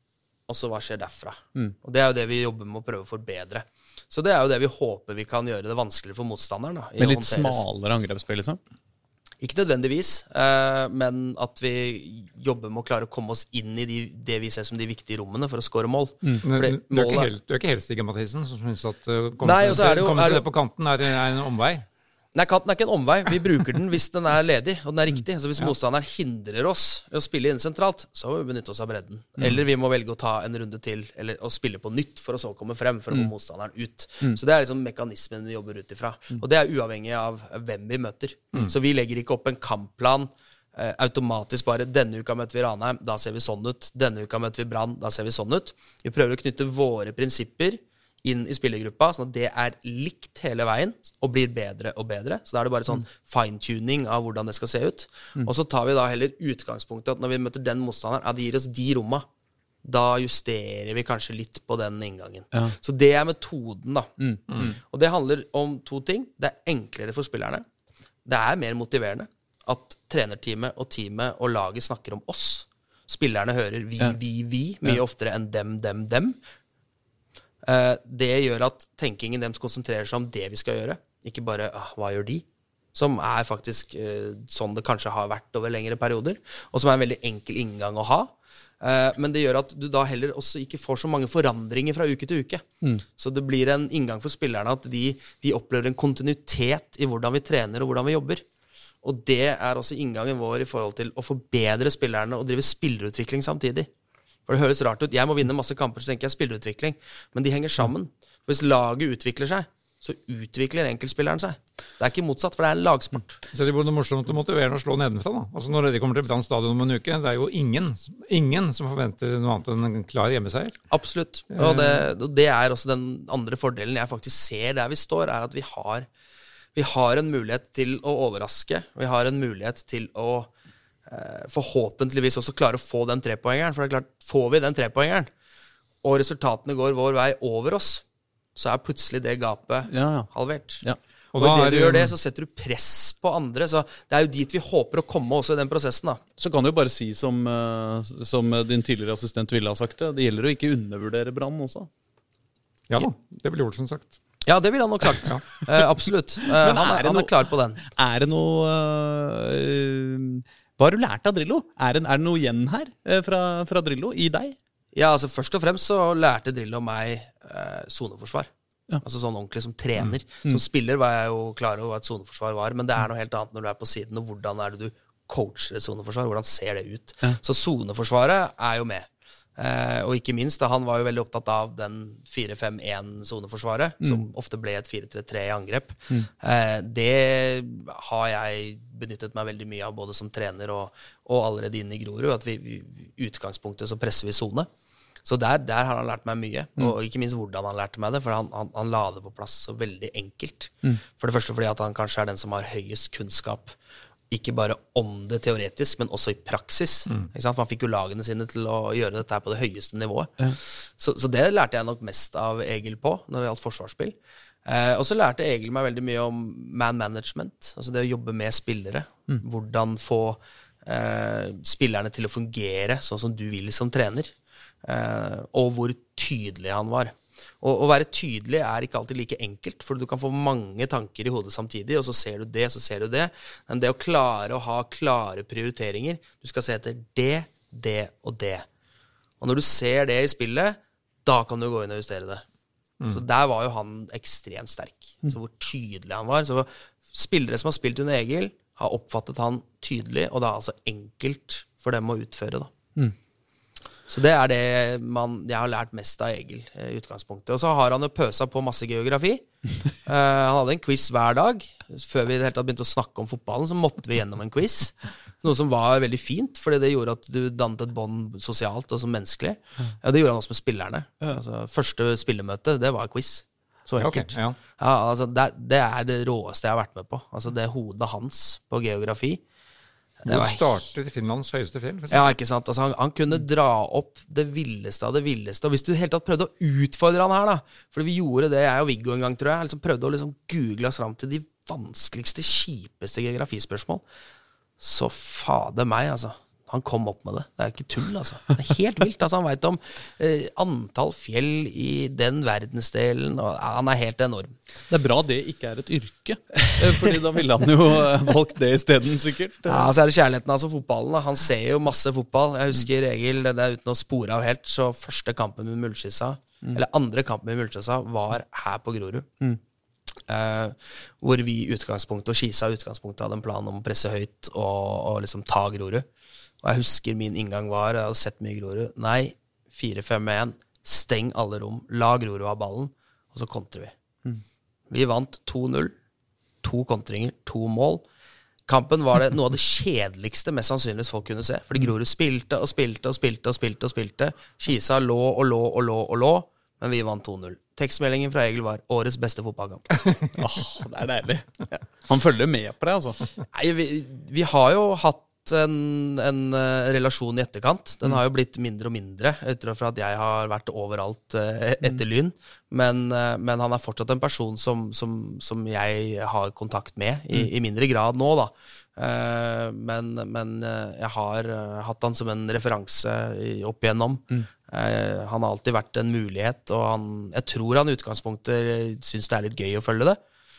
og så hva skjer derfra? Og det er jo det vi jobber med å prøve å forbedre. Så det er jo det vi håper vi kan gjøre det vanskeligere for motstanderen. Da, Med litt smalere angrepsspill, liksom? Ikke nødvendigvis, eh, men at vi jobber med å klare å komme oss inn i de, det vi ser som de viktige rommene for å skåre mål. Men Fordi du er helt, du er ikke helt Stig Mathisen, som syns at uh, komme seg- ned på kanten er, er en omvei. Nei, kanten er ikke en omvei. Vi bruker den hvis den er ledig og den er riktig. Så hvis motstanderen hindrer oss i å spille inn sentralt, så må vi benytte oss av bredden. Eller vi må velge å ta en runde til eller å spille på nytt for å så komme frem for å få motstanderen ut. Så det er liksom mekanismen vi jobber ut ifra. Og det er uavhengig av hvem vi møter. Så vi legger ikke opp en kampplan eh, automatisk bare 'denne uka møter vi Ranheim, da ser vi sånn ut'. 'Denne uka møter vi Brann, da ser vi sånn ut'. Vi prøver å knytte våre prinsipper inn i spillergruppa, sånn at det er likt hele veien og blir bedre og bedre. Så da er det bare sånn fine-tuning av hvordan det skal se ut. Og så tar vi da heller utgangspunktet at når vi møter den motstanderen, ja, det gir oss de romma. Da justerer vi kanskje litt på den inngangen. Så det er metoden, da. Og det handler om to ting. Det er enklere for spillerne. Det er mer motiverende at trenerteamet og teamet og laget snakker om oss. Spillerne hører vi, vi, vi mye oftere enn dem, dem, dem. Eh, det gjør at tenkingen deres konsentrerer seg om det vi skal gjøre, ikke bare ah, hva gjør de? Som er faktisk eh, sånn det kanskje har vært over lengre perioder, og som er en veldig enkel inngang å ha. Eh, men det gjør at du da heller også ikke får så mange forandringer fra uke til uke. Så det blir en inngang for spillerne at de, de opplever en kontinuitet i hvordan vi trener og hvordan vi jobber. Og det er også inngangen vår i forhold til å forbedre spillerne og drive spillerutvikling samtidig. For det høres rart ut. Jeg må vinne masse kamper, så tenker jeg spillerutvikling. Men de henger sammen. For hvis laget utvikler seg, så utvikler enkeltspilleren seg. Det er ikke motsatt, for det er en lagsport. Så det blir morsomt og motiverende å slå nedenfra. da. Altså Når de kommer til Brann stadion om en uke, det er jo ingen, ingen som forventer noe annet enn en klar hjemmeseier. Absolutt. Og det, og det er også den andre fordelen jeg faktisk ser der vi står, er at vi har, vi har en mulighet til å overraske. Vi har en mulighet til å forhåpentligvis også klare å få den trepoengeren. For det er klart, får vi den trepoengeren, og resultatene går vår vei over oss, så er plutselig det gapet Ja, ja. halvert. Ja. Og, Og da idet er du gjør det, så setter du press på andre. Så det er jo dit vi håper å komme også i den prosessen. da. Så kan du jo bare si som, eh, som din tidligere assistent ville ha sagt det, det gjelder å ikke undervurdere Brann også. Ja da, det ville Olsen sagt. Ja, det ville han nok sagt. Eh, absolutt. Uh, han, er er, han er klar på den. Er det noe øh, Hva har du lært av Drillo? Er det, er det noe igjen her øh, fra, fra Drillo i deg? Ja, altså Først og fremst så lærte Drillo meg eh, ja. Altså sånn ordentlig som trener. Som spiller var jeg jo klar over hva et soneforsvar var, men det er noe helt annet når du er på siden, og hvordan er det du coacher et soneforsvar? Hvordan ser det ut? Så soneforsvaret er jo med. Eh, og ikke minst, da, han var jo veldig opptatt av den 4-5-1-soneforsvaret, som ofte ble et 4-3-3 i angrep. Eh, det har jeg benyttet meg veldig mye av, både som trener og, og allerede inne i Grorud. At vi, i utgangspunktet så presser vi sone. Så der, der har han lært meg mye, og ikke minst hvordan han lærte meg det. For han, han, han la det på plass så veldig enkelt. For det første fordi at han kanskje er den som har høyest kunnskap. Ikke bare om det teoretisk, men også i praksis. Ikke sant? For han fikk jo lagene sine til å gjøre dette her på det høyeste nivået. Så, så det lærte jeg nok mest av Egil på når det gjaldt forsvarsspill. Eh, og så lærte Egil meg veldig mye om man management, altså det å jobbe med spillere. Hvordan få eh, spillerne til å fungere sånn som du vil som trener. Eh, og hvor tydelig han var. Å være tydelig er ikke alltid like enkelt, for du kan få mange tanker i hodet samtidig, og så ser du det, så ser du det. Men det å klare å ha klare prioriteringer Du skal se etter det, det og det. Og når du ser det i spillet, da kan du gå inn og justere det. Så der var jo han ekstremt sterk. Så hvor tydelig han var. Så spillere som har spilt under Egil, har oppfattet han tydelig, og det er altså enkelt for dem å utføre, da. Så det er det man, jeg har lært mest av Egil eh, i utgangspunktet. Og så har han jo pøsa på masse geografi. Uh, han hadde en quiz hver dag. Før vi tatt begynte å snakke om fotballen, så måtte vi gjennom en quiz. Noe som var veldig fint, fordi det gjorde at du dannet et bånd sosialt og som menneskelig. Ja, det gjorde han også med spillerne. Altså, første spillemøte, det var quiz. Så enkelt. Okay, ja. Ja, altså, det, det er det råeste jeg har vært med på. Altså Det hodet hans på geografi. Det Hvor var starter Finlands høyeste fjell? ja, ikke sant? Altså, han, han kunne dra opp det villeste av det villeste. Og hvis du helt tatt prøvde å utfordre han her, da For vi gjorde det, jeg og Viggo en gang, tror jeg. Liksom prøvde å liksom google oss fram til de vanskeligste, kjipeste geografispørsmål. Så fader meg, altså. Han kom opp med det. Det er ikke tull, altså. Det er helt vilt. altså Han veit om eh, antall fjell i den verdensdelen, og ja, han er helt enorm. Det er bra det ikke er et yrke, eh, Fordi da ville han jo eh, valgt det isteden, sikkert. Ja, så er det kjærligheten hans for fotballen. Da. Han ser jo masse fotball. Jeg husker Egil, det er uten å spore av helt, så første kampen med Muldskissa, eller andre kampen med Muldskissa, var her på Grorud. Eh, hvor vi i utgangspunktet, og Kisa i utgangspunktet hadde en plan om å presse høyt og, og liksom ta Grorud. Og jeg husker min inngang var, jeg hadde sett mye Grorud, nei, 4-5-1, steng alle rom, la Grorud ha ballen, og så kontrer vi. Vi vant 2-0. To kontringer, to mål. Kampen var det noe av det kjedeligste mest sannsynligvis folk kunne se. Fordi Grorud spilte og spilte og spilte og spilte. og spilte. Kisa lå og lå og lå og lå, men vi vant 2-0. Tekstmeldingen fra Egil var 'årets beste fotballkamp'. Åh, det er deilig. Han følger med på det, altså. Nei, vi, vi har jo hatt en, en eh, relasjon i etterkant. Den har jo blitt mindre og mindre ut fra at jeg har vært overalt eh, etter Lyn. Men, eh, men han er fortsatt en person som, som, som jeg har kontakt med, i, i mindre grad nå, da. Men, men jeg har hatt han som en referanse opp igjennom. Mm. han har alltid vært en mulighet, og han, jeg tror han i utgangspunktet syns det er litt gøy å følge det.